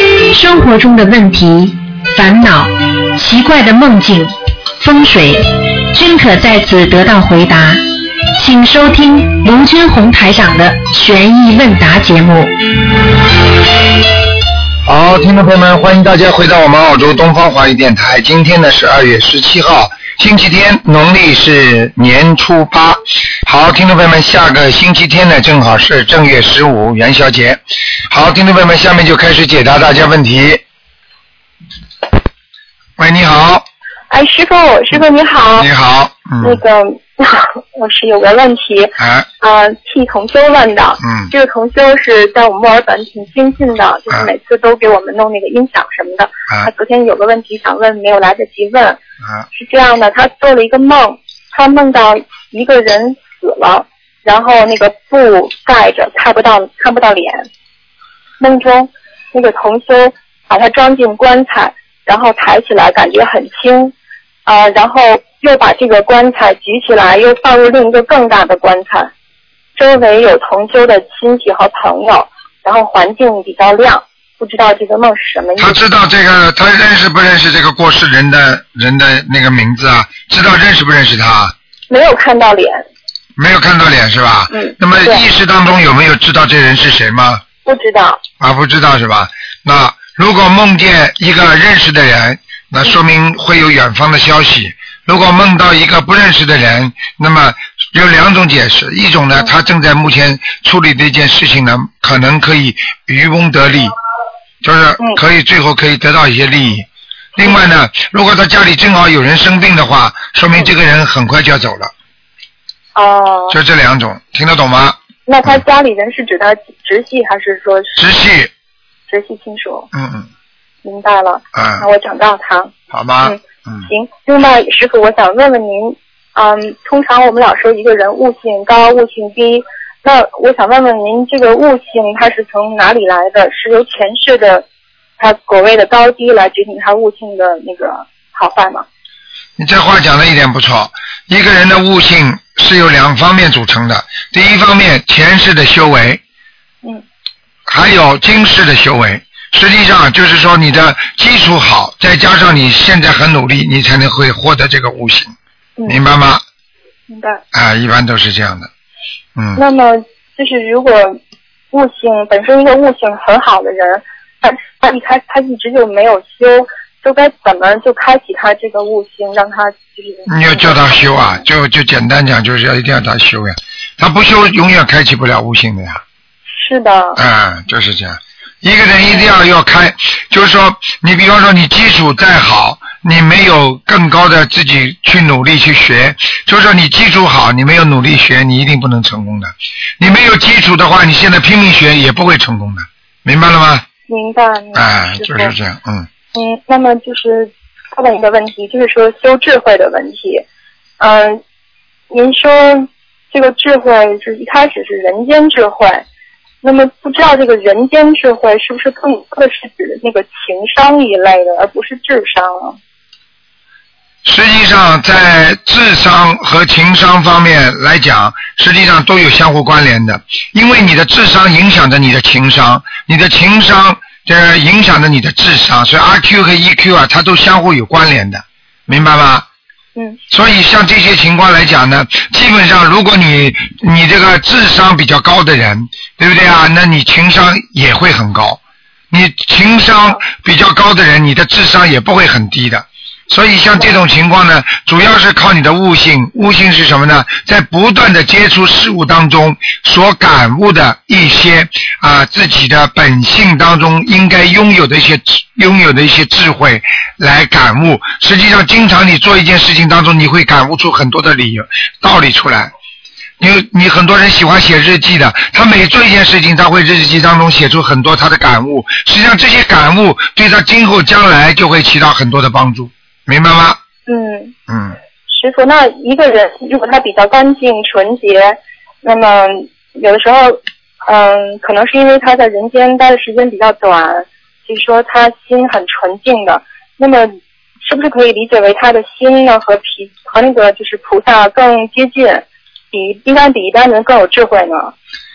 生活中的问题、烦恼、奇怪的梦境、风水，均可在此得到回答。请收听卢军红台长的《悬疑问答》节目。好，听众朋友们，欢迎大家回到我们澳洲东方华语电台。今天呢是二月十七号，星期天，农历是年初八。好，听众朋友们，下个星期天呢正好是正月十五元宵节。好，听众朋友们，下面就开始解答大家问题。喂，你好，哎，师傅，师傅你好，你好，那嗯，个 我是有个问题，哎，呃，替同修问的。嗯这个同修是在我们墨尔本挺精进的，就是嗯每次都给我们弄那个音响什么的。嗯他昨天有个问题想问，没有来得及问。啊，是这样的，他做了一个梦，他梦到一个人死了，然后那个布盖着，看不到看不到脸。梦中那个同修把他装进棺材，然后抬起来，感觉很轻，啊、然后又把这个棺材举起来，又放入另一个更大的棺材。周围有同修的亲戚和朋友，然后环境比较亮，不知道这个梦是什么意他思。知道这个，他认识不认识这个过世人的人的那个名字啊？知道认识不认识他？没有看到脸，没有看到脸是吧？嗯那么对意识当中有没有知道这人是谁吗？不知道。啊，不知道是吧？那如果梦见一个认识的人，那说明会有远方的消息；如果梦到一个不认识的人，那么有两种解释：一种嗯呢，他正在目前处理的一件事情呢，可能可以渔翁得利，就是嗯可以最后可以得到一些利益。另外呢，如果他家里正好有人生病的话，说嗯明这个人很快就要走了，哦、就这两种，听得懂吗？那他家里人是指他直系还是说是直系，直系亲属？嗯嗯明白了，那嗯，我转告他。好吗？嗯嗯行，另外师傅，我想问问您，嗯，通常我们老说一个人悟性高，悟性低，那我想问问您，这个悟性它是从哪里来的？是由前世的他所谓的高低来决定他悟性的那个好坏吗？你这话讲的一点不错。一个人的悟性是由两方面组成的，第一方面前世的修为，嗯，还有今世的修为。实际上就是说你的基础好，再加上你现在很努力，你才能会获得这个悟性，嗯，明白吗？明白。啊，一般都是这样的。嗯，那么就是如果悟性本身一个悟性很好的人，但是他一开他一直就没有修，就该怎么就开启他这个悟性，让他就是你要叫他修啊，就就简单讲，就是要一定要他修呀、他不修永远开启不了悟性的呀。是的，啊、就是这样。一个人一定要要开，就是说，你比方说你基础再好，你没有更高的自己去努力去学，就是说你基础好，你没有努力学，你一定不能成功的。你没有基础的话，你现在拼命学也不会成功的，明白了吗？明白。明白哎、师就傅是这样，嗯。嗯，那么就是再问一个问题，就是说修智慧的问题。嗯、您说这个智慧是一开始是人间智慧，那么不知道这个人间智慧是不是更多的是指那个情商一类的，而不是智商啊？实际上，在智商和情商方面来讲，实际上都有相互关联的，因为你的智商影响着你的情商，你的情商呃影响着你的智商，所以 RQ 和 EQ 啊，它都相互有关联的，明白吗？嗯，所以像这些情况来讲呢，基本上如果你你这个智商比较高的人，对不对啊？那你情商也会很高。你情商比较高的人，你的智商也不会很低的。所以像这种情况呢，主要是靠你的悟性。悟性是什么呢？在不断的接触事物当中所感悟的一些啊、自己的本性当中应该拥有的一些智拥有的一些智慧来感悟。实际上，经常你做一件事情当中，你会感悟出很多的理由道理出来。你你很多人喜欢写日记的，他每做一件事情，他会日记当中写出很多他的感悟。实际上，这些感悟对他今后将来就会起到很多的帮助，明白吗？嗯，嗯，师傅，那一个人如果他比较干净纯洁，那么有的时候，嗯，可能是因为他在人间待的时间比较短，就是说他心很纯净的，那么是不是可以理解为他的心呢和皮和那个就是菩萨更接近，比一般比一般人更有智慧呢？